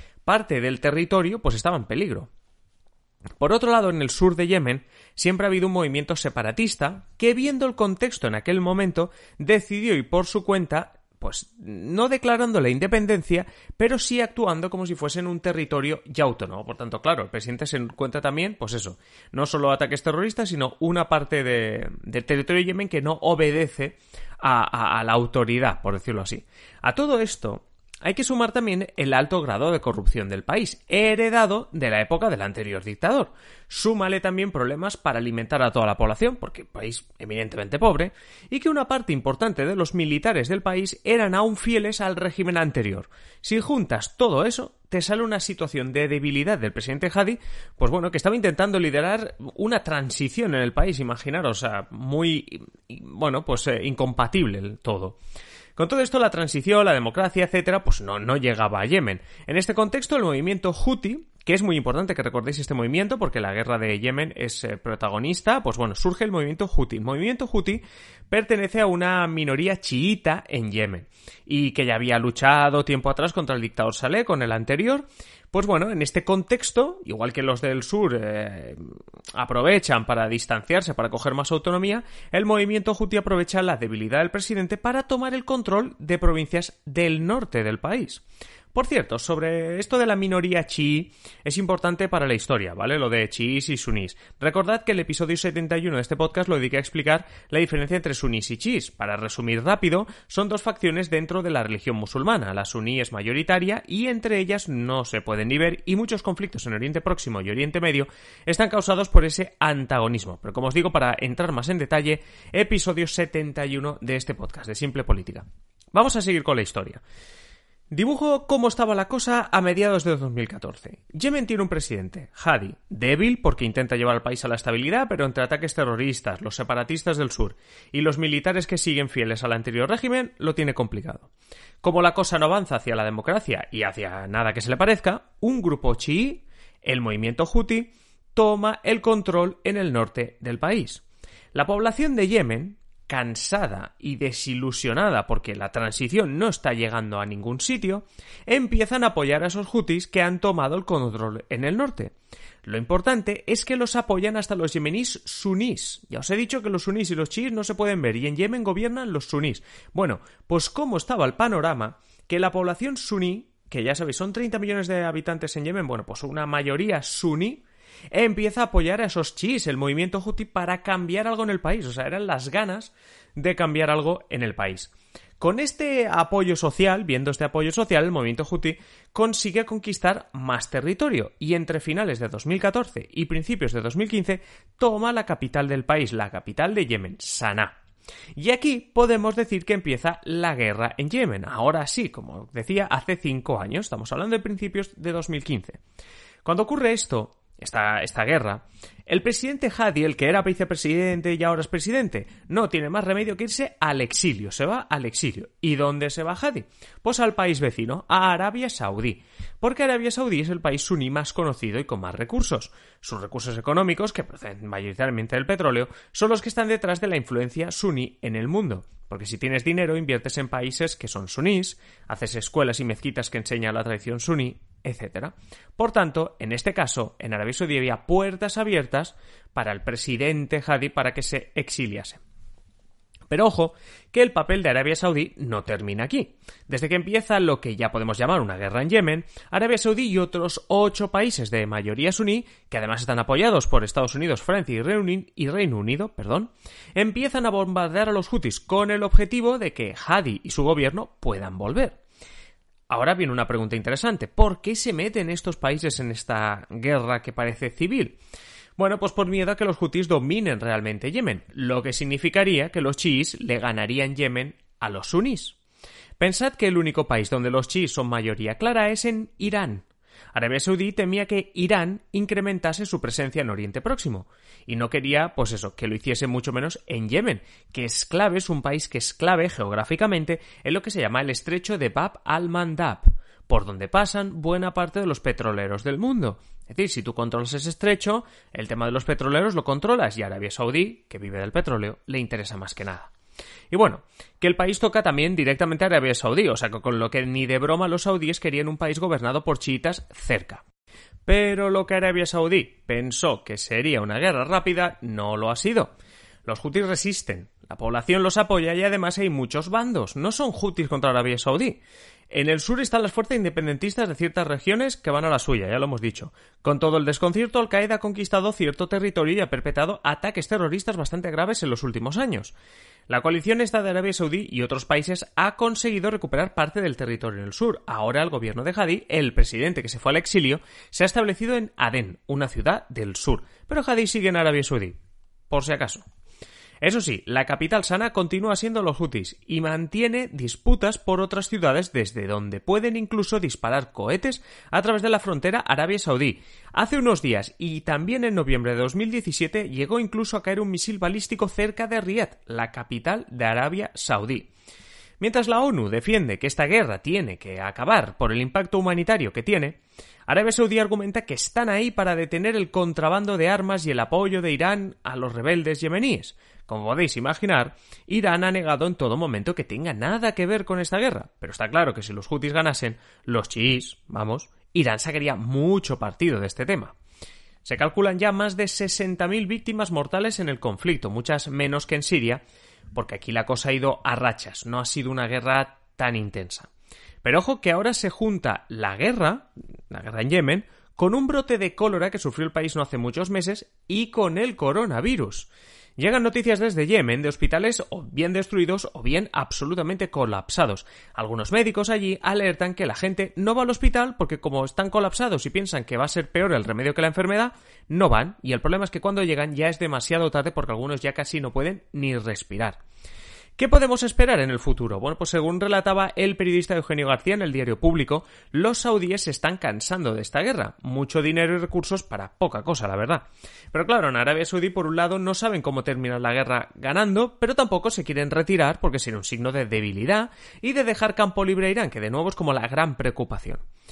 parte del territorio pues estaba en peligro. Por otro lado, en el sur de Yemen siempre ha habido un movimiento separatista que, viendo el contexto en aquel momento, decidió ir por su cuenta pues no declarando la independencia, pero sí actuando como si fuesen un territorio ya autónomo. Por tanto, claro, el presidente se encuentra también, pues eso, no solo ataques terroristas, sino una parte del territorio de Yemen que no obedece a la autoridad, por decirlo así. A todo esto, hay que sumar también el alto grado de corrupción del país, heredado de la época del anterior dictador. Súmale también problemas para alimentar a toda la población, porque país eminentemente pobre, y que una parte importante de los militares del país eran aún fieles al régimen anterior. Si juntas todo eso, te sale una situación de debilidad del presidente Hadi, pues bueno, que estaba intentando liderar una transición en el país, imaginaros, muy, bueno, pues eh, incompatible todo. Con todo esto, la transición, la democracia, etcétera, pues no, no llegaba a Yemen. En este contexto, el movimiento Houthi, que es muy importante que recordéis este movimiento porque la guerra de Yemen es eh, protagonista, pues bueno, surge el movimiento Houthi. El movimiento Houthi pertenece a una minoría chiita en Yemen y que ya había luchado tiempo atrás contra el dictador Saleh con el anterior. Pues bueno, en este contexto, igual que los del sur eh, aprovechan para distanciarse, para coger más autonomía, el movimiento Houthi aprovecha la debilidad del presidente para tomar el control de provincias del norte del país. Por cierto, sobre esto de la minoría chií es importante para la historia, ¿vale? Lo de chiís y sunís. Recordad que el episodio 71 de este podcast lo dediqué a explicar la diferencia entre sunís y chiís. Para resumir rápido, son dos facciones dentro de la religión musulmana. La suní es mayoritaria y entre ellas no se pueden ni ver y muchos conflictos en Oriente Próximo y Oriente Medio están causados por ese antagonismo. Pero como os digo, para entrar más en detalle, episodio 71 de este podcast de Simple Política. Vamos a seguir con la historia. Dibujo cómo estaba la cosa a mediados de 2014. Yemen tiene un presidente, Hadi, débil porque intenta llevar al país a la estabilidad, pero entre ataques terroristas, los separatistas del sur y los militares que siguen fieles al anterior régimen, lo tiene complicado. Como la cosa no avanza hacia la democracia y hacia nada que se le parezca, un grupo chií, el movimiento Houthi, toma el control en el norte del país. La población de Yemen, cansada y desilusionada porque la transición no está llegando a ningún sitio, empiezan a apoyar a esos hutis que han tomado el control en el norte. Lo importante es que los apoyan hasta los yemeníes sunís. Ya os he dicho que los sunís y los chiíes no se pueden ver y en Yemen gobiernan los sunís. Bueno, pues cómo estaba el panorama que la población suní, que ya sabéis son 30 millones de habitantes en Yemen, bueno, pues una mayoría suní, empieza a apoyar a esos chis, el movimiento Houthi, para cambiar algo en el país. O sea, eran las ganas de cambiar algo en el país. Con este apoyo social, viendo este apoyo social, el movimiento Houthi consigue conquistar más territorio y entre finales de 2014 y principios de 2015 toma la capital del país, la capital de Yemen, Sanaa. Y aquí podemos decir que empieza la guerra en Yemen. Ahora sí, como decía, hace cinco años, estamos hablando de principios de 2015. Cuando ocurre esto, esta, esta guerra, el presidente Hadi, el que era vicepresidente y ahora es presidente, no tiene más remedio que irse al exilio, se va al exilio. ¿Y dónde se va Hadi? Pues al país vecino, a Arabia Saudí, porque Arabia Saudí es el país suní más conocido y con más recursos. Sus recursos económicos, que proceden mayoritariamente del petróleo, son los que están detrás de la influencia suní en el mundo. Porque si tienes dinero, inviertes en países que son sunís, haces escuelas y mezquitas que enseñan la tradición suní, etc. Por tanto, en este caso, en Arabia Saudí había puertas abiertas para el presidente Hadi para que se exiliase. Pero ojo, que el papel de Arabia Saudí no termina aquí. Desde que empieza lo que ya podemos llamar una guerra en Yemen, Arabia Saudí y otros ocho países de mayoría suní, que además están apoyados por Estados Unidos, Francia y Reino Unido, perdón, empiezan a bombardear a los hutis con el objetivo de que Hadi y su gobierno puedan volver. Ahora viene una pregunta interesante. ¿Por qué se meten estos países en esta guerra que parece civil? Bueno, pues por miedo a que los hutis dominen realmente Yemen, lo que significaría que los chiíes le ganarían Yemen a los sunís. Pensad que el único país donde los chiíes son mayoría clara es en Irán. Arabia Saudí temía que Irán incrementase su presencia en Oriente Próximo y no quería, pues eso, que lo hiciese mucho menos en Yemen, que es clave, es un país que es clave geográficamente en lo que se llama el estrecho de Bab al-Mandab, por donde pasan buena parte de los petroleros del mundo. Es decir, si tú controlas ese estrecho, el tema de los petroleros lo controlas y Arabia Saudí, que vive del petróleo, le interesa más que nada. Y bueno, que el país toca también directamente a Arabia Saudí, o sea con lo que ni de broma los saudíes querían un país gobernado por chiitas cerca. Pero lo que Arabia Saudí pensó que sería una guerra rápida no lo ha sido. Los hutis resisten, la población los apoya y además hay muchos bandos. No son hutis contra Arabia Saudí. En el sur están las fuerzas independentistas de ciertas regiones que van a la suya, ya lo hemos dicho. Con todo el desconcierto, Al-Qaeda ha conquistado cierto territorio y ha perpetrado ataques terroristas bastante graves en los últimos años. La coalición esta de Arabia Saudí y otros países ha conseguido recuperar parte del territorio en el sur. Ahora el gobierno de Hadi, el presidente que se fue al exilio, se ha establecido en Adén, una ciudad del sur. Pero Hadi sigue en Arabia Saudí. Por si acaso. Eso sí, la capital sana continúa siendo los Houthis y mantiene disputas por otras ciudades desde donde pueden incluso disparar cohetes a través de la frontera Arabia Saudí. Hace unos días y también en noviembre de 2017 llegó incluso a caer un misil balístico cerca de Riyadh, la capital de Arabia Saudí. Mientras la ONU defiende que esta guerra tiene que acabar por el impacto humanitario que tiene, Arabia Saudí argumenta que están ahí para detener el contrabando de armas y el apoyo de Irán a los rebeldes yemeníes. Como podéis imaginar, Irán ha negado en todo momento que tenga nada que ver con esta guerra, pero está claro que si los hutis ganasen, los chiís, vamos, Irán sacaría mucho partido de este tema. Se calculan ya más de 60.000 víctimas mortales en el conflicto, muchas menos que en Siria, porque aquí la cosa ha ido a rachas, no ha sido una guerra tan intensa. Pero ojo que ahora se junta la guerra, la guerra en Yemen, con un brote de cólera que sufrió el país no hace muchos meses y con el coronavirus. Llegan noticias desde Yemen de hospitales o bien destruidos o bien absolutamente colapsados. Algunos médicos allí alertan que la gente no va al hospital porque como están colapsados y piensan que va a ser peor el remedio que la enfermedad, no van y el problema es que cuando llegan ya es demasiado tarde porque algunos ya casi no pueden ni respirar. ¿Qué podemos esperar en el futuro? Bueno, pues según relataba el periodista Eugenio García en el diario público, los saudíes se están cansando de esta guerra. Mucho dinero y recursos para poca cosa, la verdad. Pero claro, en Arabia Saudí, por un lado, no saben cómo terminar la guerra ganando, pero tampoco se quieren retirar porque sería un signo de debilidad y de dejar campo libre a Irán, que de nuevo es como la gran preocupación.